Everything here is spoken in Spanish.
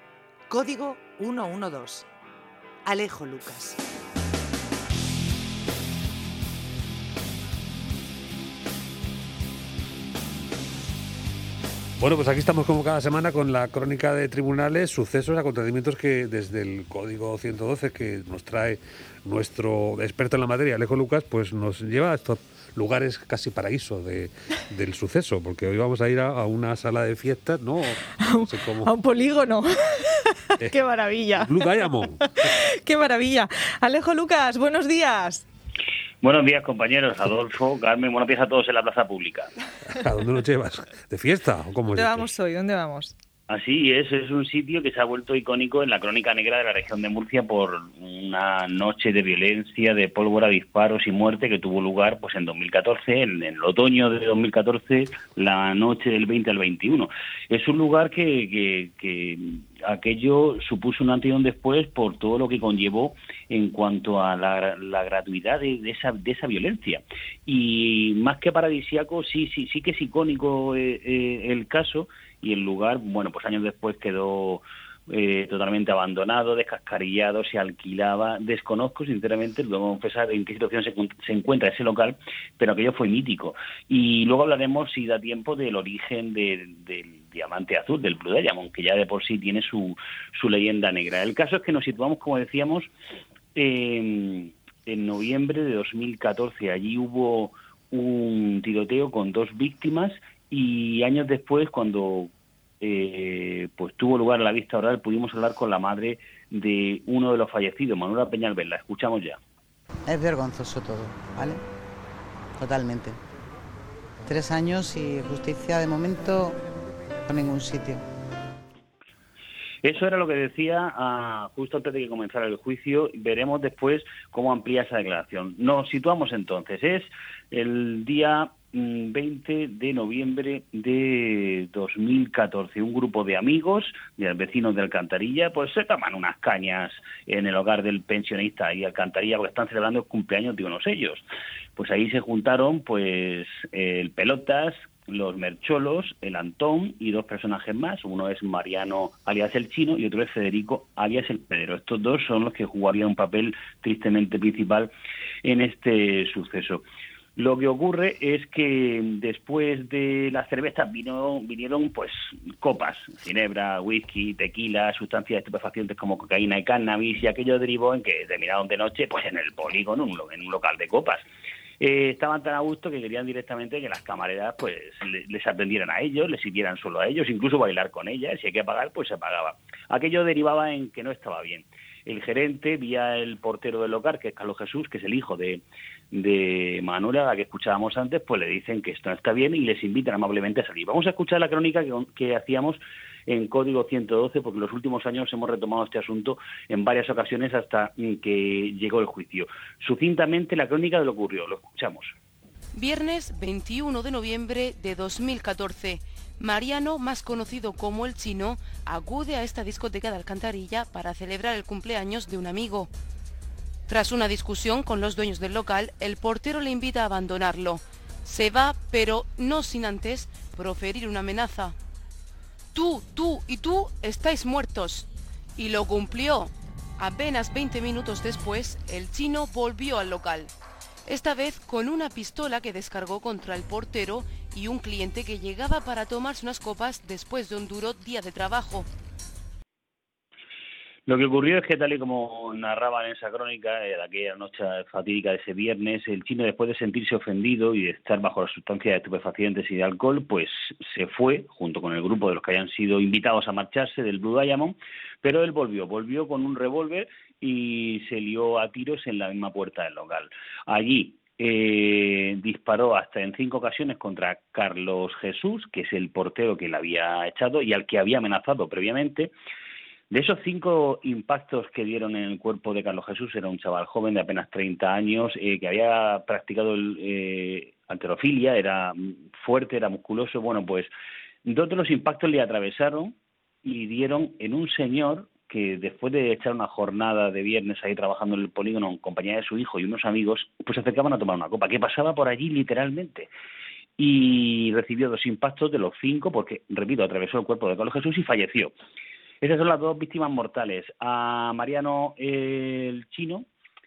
Código 112. Alejo Lucas. Bueno, pues aquí estamos como cada semana con la crónica de tribunales, sucesos, acontecimientos que desde el Código 112 que nos trae nuestro experto en la materia, Alejo Lucas, pues nos lleva a estos lugares casi paraíso de, del suceso, porque hoy vamos a ir a, una sala de fiestas, ¿no? A un polígono. ¡Qué maravilla! Blue Diamond. ¡Qué maravilla! Alejo Lucas, buenos días. Buenos días, compañeros. Adolfo, Carmen, buenos días a todos en la plaza pública. ¿A dónde nos llevas? ¿De fiesta? ¿O cómo ¿Dónde vamos hoy? ¿Dónde vamos? Así es, es un sitio que se ha vuelto icónico en la crónica negra de la región de Murcia por una noche de violencia, de pólvora, disparos y muerte que tuvo lugar pues en 2014, en, el otoño de 2014, la noche del 20 al 21. Es un lugar que, que, aquello supuso un antes y un después por todo lo que conllevó en cuanto a la, gratuidad de, esa, de esa violencia. Y más que paradisiaco, sí, sí, sí que es icónico eh, eh, el caso y el lugar, bueno, pues años después quedó eh, totalmente abandonado, descascarillado, se alquilaba. Desconozco, sinceramente, lo confesar, en qué situación se, encuentra ese local, pero aquello fue mítico. Y luego hablaremos, si da tiempo, del origen del diamante azul, del Blue Diamond, que ya de por sí tiene su, su leyenda negra. El caso es que nos situamos, como decíamos, en noviembre de 2014. Allí hubo un tiroteo con dos víctimas y años después, cuando eh, pues tuvo lugar la vista oral, pudimos hablar con la madre de uno de los fallecidos, Manuela Peñalver. La escuchamos ya. Es vergonzoso todo, ¿vale? Totalmente. Tres años y justicia de momento en ningún sitio. Eso era lo que decía ah, justo antes de que comenzara el juicio. Veremos después cómo amplía esa declaración. Nos situamos entonces. Es el día 20 de noviembre de 2014. Un grupo de amigos, de vecinos de Alcantarilla, pues se toman unas cañas en el hogar del pensionista y Alcantarilla porque están celebrando el cumpleaños de unos ellos. Pues ahí se juntaron pues el Pelotas, los Mercholos, el Antón y dos personajes más. Uno es Mariano alias el Chino y otro es Federico alias el Pedro. Estos dos son los que jugarían un papel tristemente principal en este suceso. Lo que ocurre es que después de las cervezas vino, vinieron pues copas, ginebra, whisky, tequila, sustancias estupefacientes como cocaína y cannabis y aquello derivó en que terminaron de noche pues en el polígono, en un local de copas. Eh, estaban tan a gusto que querían directamente que las camareras pues les atendieran a ellos, les sirvieran solo a ellos, incluso bailar con ellas, si hay que pagar pues se pagaba. Aquello derivaba en que no estaba bien el gerente, vía el portero del local, que es Carlos Jesús, que es el hijo de, de Manuela, la que escuchábamos antes, pues le dicen que esto no está bien y les invitan amablemente a salir. Vamos a escuchar la crónica que, que hacíamos en Código 112, porque en los últimos años hemos retomado este asunto en varias ocasiones hasta que llegó el juicio. Sucintamente la crónica de lo ocurrió, lo escuchamos. Viernes 21 de noviembre de 2014. Mariano, más conocido como el chino, acude a esta discoteca de Alcantarilla para celebrar el cumpleaños de un amigo. Tras una discusión con los dueños del local, el portero le invita a abandonarlo. Se va, pero no sin antes proferir una amenaza. Tú, tú y tú estáis muertos. Y lo cumplió. Apenas 20 minutos después, el chino volvió al local. Esta vez con una pistola que descargó contra el portero y un cliente que llegaba para tomarse unas copas después de un duro día de trabajo. Lo que ocurrió es que, tal y como narraban en esa crónica, de aquella noche fatídica de ese viernes, el chino, después de sentirse ofendido y de estar bajo la sustancia de estupefacientes y de alcohol, pues se fue, junto con el grupo de los que hayan sido invitados a marcharse del Blue Diamond, pero él volvió, volvió con un revólver y se lió a tiros en la misma puerta del local. Allí eh, disparó hasta en cinco ocasiones contra Carlos Jesús, que es el portero que le había echado y al que había amenazado previamente. De esos cinco impactos que dieron en el cuerpo de Carlos Jesús, era un chaval joven de apenas 30 años eh, que había practicado el, eh, alterofilia, era fuerte, era musculoso. Bueno, pues dos de los impactos le atravesaron y dieron en un señor que después de echar una jornada de viernes ahí trabajando en el polígono en compañía de su hijo y unos amigos, pues se acercaban a tomar una copa, que pasaba por allí literalmente y recibió dos impactos de los cinco porque, repito, atravesó el cuerpo de Carlos Jesús y falleció. Esas son las dos víctimas mortales. A Mariano el chino,